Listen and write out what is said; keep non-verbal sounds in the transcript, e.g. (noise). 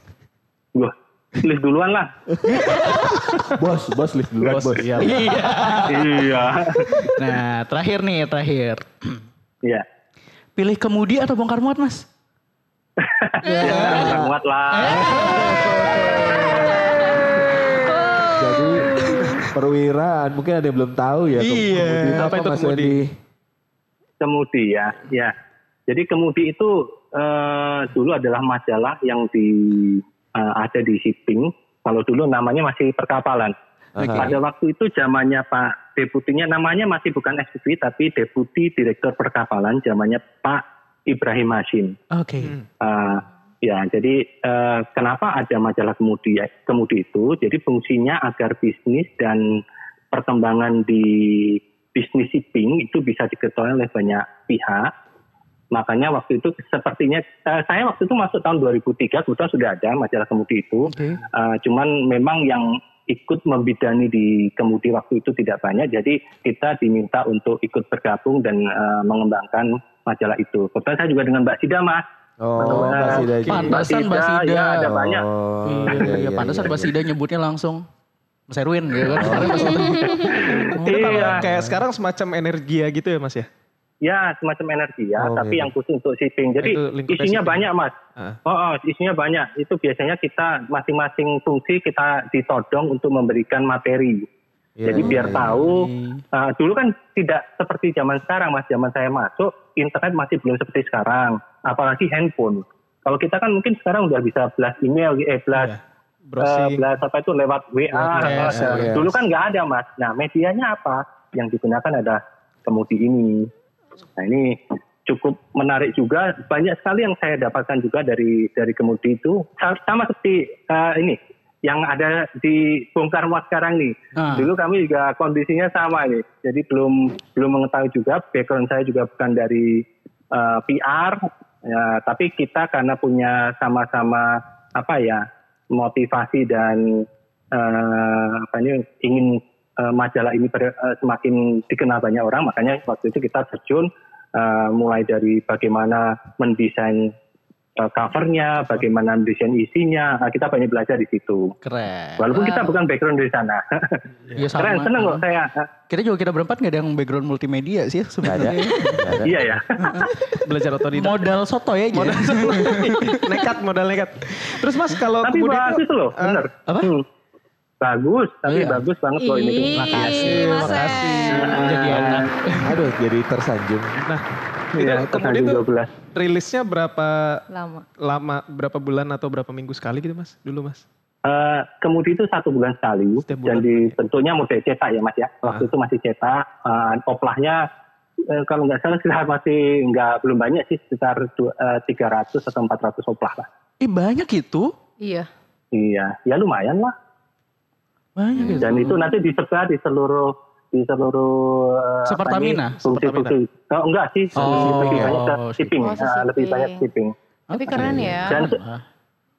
Gue lift duluan lah. bos, bos lift duluan bos. Iya. Iya. Ah. iya. (laughs) Nah terakhir nih terakhir. Iya. (laughs) Pilih kemudi atau bongkar muat mas? Ya, kuat Eh, lah. Jadi perwiraan mungkin ada yang belum tahu ya. ke- Iya, kemudi apa itu Mas kemudi? Wendy? Kemudi ya, ya. Jadi kemudi itu eh, dulu adalah majalah yang di eh, ada di shipping. Kalau dulu namanya masih perkapalan. Oke. Pada waktu itu zamannya Pak Deputinya namanya masih bukan SPV tapi Deputi Direktur Perkapalan zamannya Pak Ibrahim Hashim. Oke. Eh, ya, jadi eh, kenapa ada majalah kemudi ya- kemudi itu? Jadi fungsinya agar bisnis dan perkembangan di bisnis shipping itu bisa diketahui oleh banyak pihak. Makanya waktu itu sepertinya eh, saya waktu itu masuk tahun 2003 kebetulan sudah ada majalah kemudi itu. Oke. Eh, cuman memang yang ikut membidani di kemudi waktu itu tidak banyak, jadi kita diminta untuk ikut bergabung dan eh, mengembangkan majalah itu. Kebetulan saya juga dengan Mbak Sida, Mas. Oh, Nah, Mas Ida juga. Pantasan Mbak Sida. Ya, ada banyak. Oh, Iya, iya, pantasan Mbak Sida nyebutnya langsung Mas Erwin gitu kan. Sekarang Mas Erwin. Itu kalau Iya. kayak sekarang semacam energia gitu ya mas ya? Ya, semacam energi ya, Oh, tapi iya. yang khusus untuk shipping. Jadi gitu. Itu lingkupnya isinya shipping. banyak, Mas. Heeh. Oh, oh, isinya banyak. Itu biasanya kita masing-masing fungsi kita ditodong untuk memberikan materi. Ya, Iya, Jadi iya, biar iya. tahu. eh, dulu kan tidak seperti zaman sekarang, Mas. Zaman saya masuk, internet masih belum seperti sekarang, apalagi handphone. Kalau kita kan mungkin sekarang udah bisa blast email, eh blast Iya. Eh, Browsing. belas apa itu lewat WA. Lewat ya. atau- WA. Dulu kan nggak ada mas. Nah medianya apa? Yang digunakan ada kemudi ini. Nah ini cukup menarik juga. Banyak sekali yang saya dapatkan juga dari dari kemudi itu. Sa- Sama seperti eh, ini yang ada di bongkar muat sekarang nih. Ah. Dulu kami juga kondisinya sama ini. Jadi belum belum mengetahui juga background saya juga bukan dari eh, PR ya, tapi kita karena punya sama-sama apa ya motivasi dan eh, apa ini, ingin eh, majalah ini ber- eh, semakin dikenal banyak orang makanya waktu itu kita terjun eh, mulai dari bagaimana mendesain eh, covernya, bagaimana mendesain isinya, Nah, kita banyak belajar di situ. Keren. Walaupun kita Wow. bukan background dari sana. Iya sama. Keren, seneng kok saya. Kita juga kita berempat gak ada yang background multimedia sih Ada. sebenarnya. Ada. Iya ya. (laughs) Belajar otodidak. Modal soto ya Modal (laughs) nekat, modal nekat. Terus mas kalau tapi kemudian tuh- bagus loh, bener. apa? Hmm. Bagus, tapi Iya. bagus banget loh ini. Ih, Makasih, Mas makasih. Em. Jadi enak. Aduh, jadi tersanjung. Nah, Iya, tidak, kemudian tersanjung tuh 12. rilisnya berapa Lama. lama, berapa bulan atau berapa minggu sekali gitu mas? Dulu mas? Eh, kemudi itu satu bulan sekali, Setiap bulan. dan di, bentuknya model cetak ya mas ya. Ah. Waktu itu masih cetak, eh, oplahnya eh, kalau nggak salah kita masih nggak belum banyak sih sekitar du- eh, 300 atau 400 oplah lah. Eh banyak itu. Iya. Iya, ya lumayan lah. Banyak itu. Dan itu nanti disebar di seluruh di seluruh eh, Sepertamina? apa ini, fungsi-fungsi. Oh, enggak sih, Oh, lebih banyak ke shipping. shipping, Oh, eh, lebih shipping. banyak shipping. Tapi Oke. keren ya. Dan-